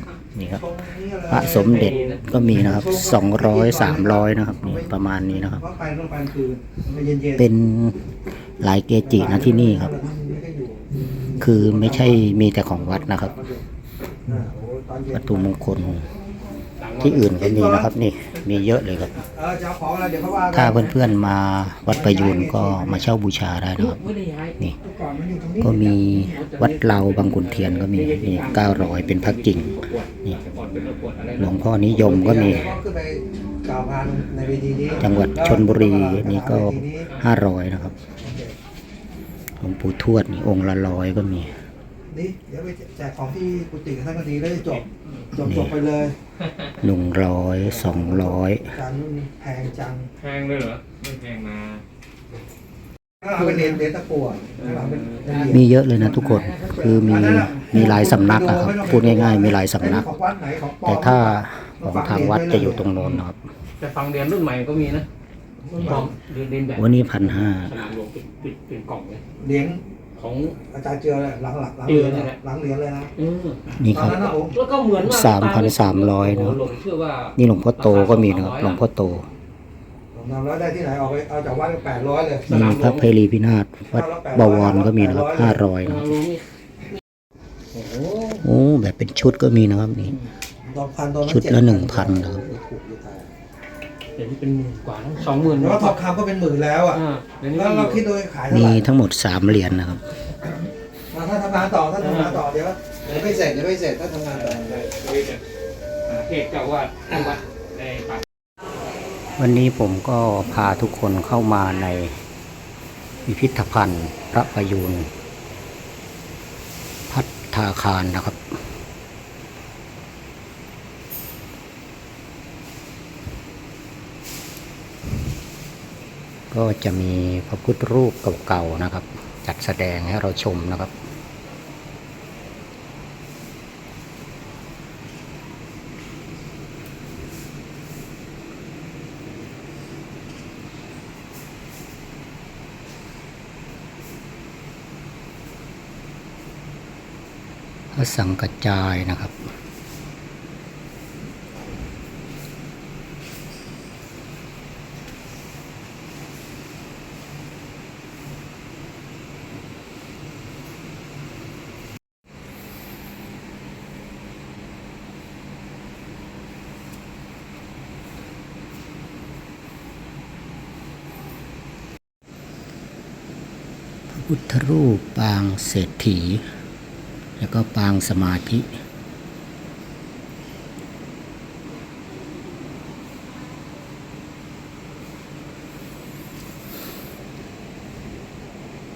นี่ครับพระสมเด็จก็มีนะครับสองร้อยสามร้อยนะครับนี่ประมาณนี้นะครับ เป็นหลายเกจินะที่นี่ครับ คือไม่ใช่มีแต่ของวัดนะครับประตูมงคล ที่อื่นก็มีนะครับ นี่มีเยอะเลยครับเออจะเอาของอะไรเดี๋ยวเขาว่ากันถ้าเพื่อนๆมาวัดประยูนก็มาเช่าบูชาได้นะครับไม่ได้ย้ายนี่ก่อนมันอยู่ตรงนี้ก็มีวัดเราบางขุนเทียนก็มีนี่เก้าร้อยเป็นพระกิ่งนี่ก่อนเป็นประกวดอะไรหลวงพ่อนิยมก็มีขึ้นไปกล่าวงานในเวทีนี้จังหวัดชนบุรีนี่ก็ห้าร้อยนะครับหลวงปู่ทวดนี่องค์ละร้อยก็มี นี่เดี๋ยวไปแจกของที่กุฏิกับท่านก็ดีแล้วจะจบจบจบไปเลยหนึ่งร้อยสองร้อยจานนู้นแพงจังแพงเลยเหรอไม่แพงนะข้างหลังเป็นเหรียญเหรียญตะกั่วข้างหลังเป็นเป็นเหรียญมีเยอะเลยนะทุกคนคือมีมีหลายสำนักอะครับพูดง่ายๆ มีหลายสำนัก ของวัดไหนของปลอมแต่ถ้าของทางวัดจะอยู่ตรงโน้นนะครับ แต่ฟังเรียนรุ่นใหม่ก็มีนะกล่องเรียนเรียนแบบวันนี้พันห้าสนามหลวงปิดปิดเป็นกล่องเลยเหรียญ ของ อาจารย์เจือเลยหลังหลังหลังเจืเหรีอยญนั่นแหละหลังเหรียญเลยนะเออนี่ตคอนรับ นั้นนะผมแล้วก็เหมือนว่าสามพันสามร้อยนะครับหลวงเชื่อว่านี่หลวงพ่อโตก็มีนะครับ หลวงพ่อโต ผมทำแล้วได้ที่ไหนเอาไปเอาจากวัดแปดร้อยเลยนี่พระเพรีพินาศวัดบวรก็มีนะครับห้าร้อยนะครับหลวงนี่โอ้โหโอ้แบบเป็นชุดก็มีนะครับนี่ ตอนพันตอนนั้นชุดละ7,000 1,000นะครับถูกอยู่ตายเดี๋ยวนี้เป็นหมื่นกว่าแล้วสองหมื่นแล้วทองคำก็เป็นหมื่นแล้วอะอ่าเดี๋ยวนี้แล้วเราคิดดูขายเท่ามีไหร่ทั้งหมดสามเหรียญนะครับอะถ้าทำงานต่อถ้าทำงานต่อเดี๋ยวเดี๋ยวไม่เสร็จเดี๋ยวไม่เสร็จถ้าทำงานต่อเหตุเจ้าว่าที่วัดในป่าวันนี้ผมก็พาทุกคนเข้ามาในพิพิธภัณฑ์พระประยูนพัฒนาคารนะครับ ก็จะมีพระพุทธรูปเก่าๆนะครับ จัดแสดงให้เราชมนะครับพระสังกัจจายนะครับ พ ธรูปปางเศรษฐี แล้วก็ปางสมาธิ